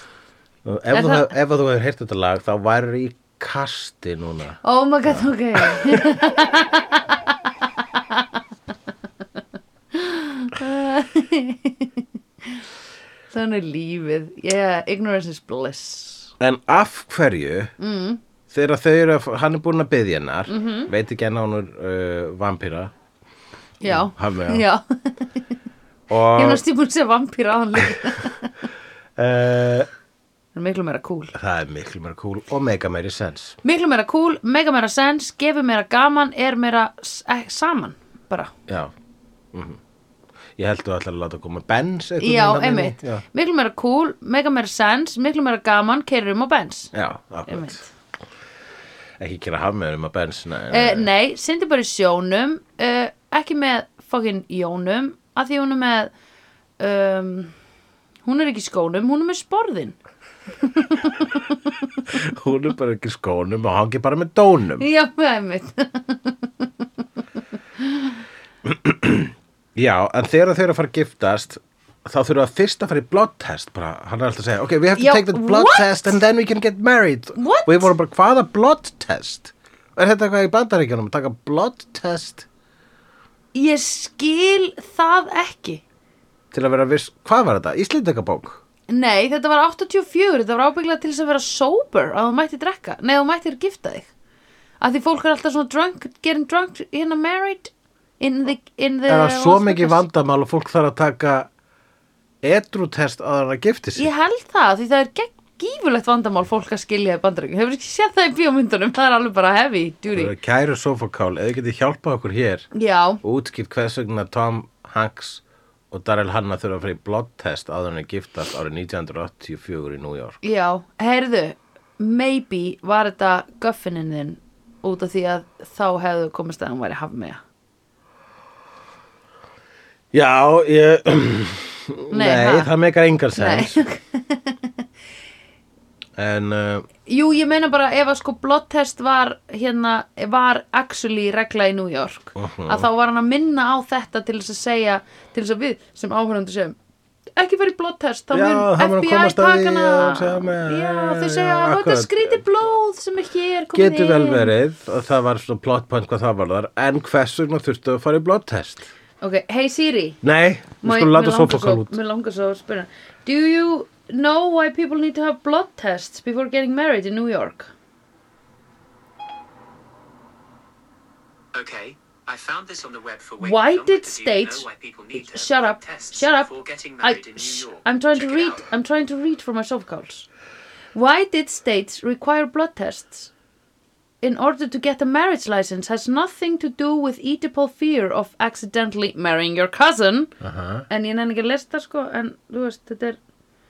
Og Ef Er þú, það- hef, ef þú hefur hýrt þetta lag, þá væri í kasti núna. Oh my god, ok. Þannig er lífið. Yeah, ignorance is bliss. Mm, En af hverju þegar þau eru, að- hann er búinn að byðja hennar, Mhm. veit ekki hennar hún er uh, vampíra Já, Hann er- já. og Ég er næstu búin að segja vampýra á hann líka. uh, Það er miklu meira cool. það er miklu meira cool og mega meiri sens. Miklu meira cool, mega meira sens, gefur meira gaman, er meira s- eh, saman, bara. Já. Mm Ég held þú ætlar að láta koma bens einhvern Já, veginn þarna inn í- einmitt. Miklu meira cool, mega meira sens, miklu meira gaman, keirum og bens. Já, já akkurat. Einmitt. Ekki gera hafmiður um að bens, nei. Uh, nei, syndi bara í sjónum, uh, ekki með fokkin jónum, að því hún er með, um, hún er ekki í skónum, hún er með sporðin. Hún er bara ekki í skónum og hangi bara með dónum. Já, einmitt. Já, en þegar þau eru að fara að giftast, þá þurfa að fyrst að fara í blood test. Bara, hann er alltaf að segja, ok, we have to Já, take that blood what? test and then we can get married. What? Og ég voru bara, hvaða blood test? Er þetta eitthvað í bandaríkjunum að taka blood test Ég skil það ekki. til að vera viss, hvað var þetta? Íslendingabók? Nei, þetta var 84, þetta var ábygglega til þess að vera sober að þú mættir drekka, nei þú mættir gifta þig að því fólk er alltaf svona drunk, getting drunk, hérna married in the, in the er það svo Las mikið Vegas. vandamál og fólk þarf að taka edru test að hann að gifti sig Ég held það, því það er gegn gífulegt vandamál fólk að skilja í bandaríkjum. Hefur ekki séð það í bíómyndunum, það er alveg bara heavy, djúri. yeah. Kæru sofakál, eða getið hjálpað okkur hér Já, útskýrt hvers vegna Tom Hanks og Daryl Hanna þurfa að fyrir blóttest áður en að giftast árið 1984 í New York já, heyrðu, maybe var þetta göffinin þinn út af því að þá hefðu komist að hún væri haf með. Já, ég Nei, ha? það meikar engar sens Nei. En uh, Jú, ég meina bara ef að sko blóttest var hérna, var actually regla í New York, að þá var hann að minna á þetta til þess að segja, til þess að við sem áhverjandi segjum, ekki verið blóttest, þá Já, það mun mun að FBI komast að því takana. og segja með- Já, þau já, segja já, að þetta akkurat. skríti blóð sem ekki er komið getur vel inn." verið og það var svona plot point hvað það var þar en hvers vegna þurftu að fara í blóttest Ok, hey Siri. Nei, við Má skulum ég- mig láta langar sofakál svo- út Mér langar svo að spyrja. Do you know why people need to have blood tests before getting married in New York? Okay, I found this on the web for way Why longer. did Do you states- know why people need to have Shut up, blood tests shut up. before getting I, married in New shh, York? I'm trying to Check it read. out. I'm trying to read for my sofacalls. Why did states require blood tests in order to get a marriage license has nothing to do with Oedipal fear of accidentally marrying your cousin. En ég nenni ekki að lesta sko, en þú veist, þetta er,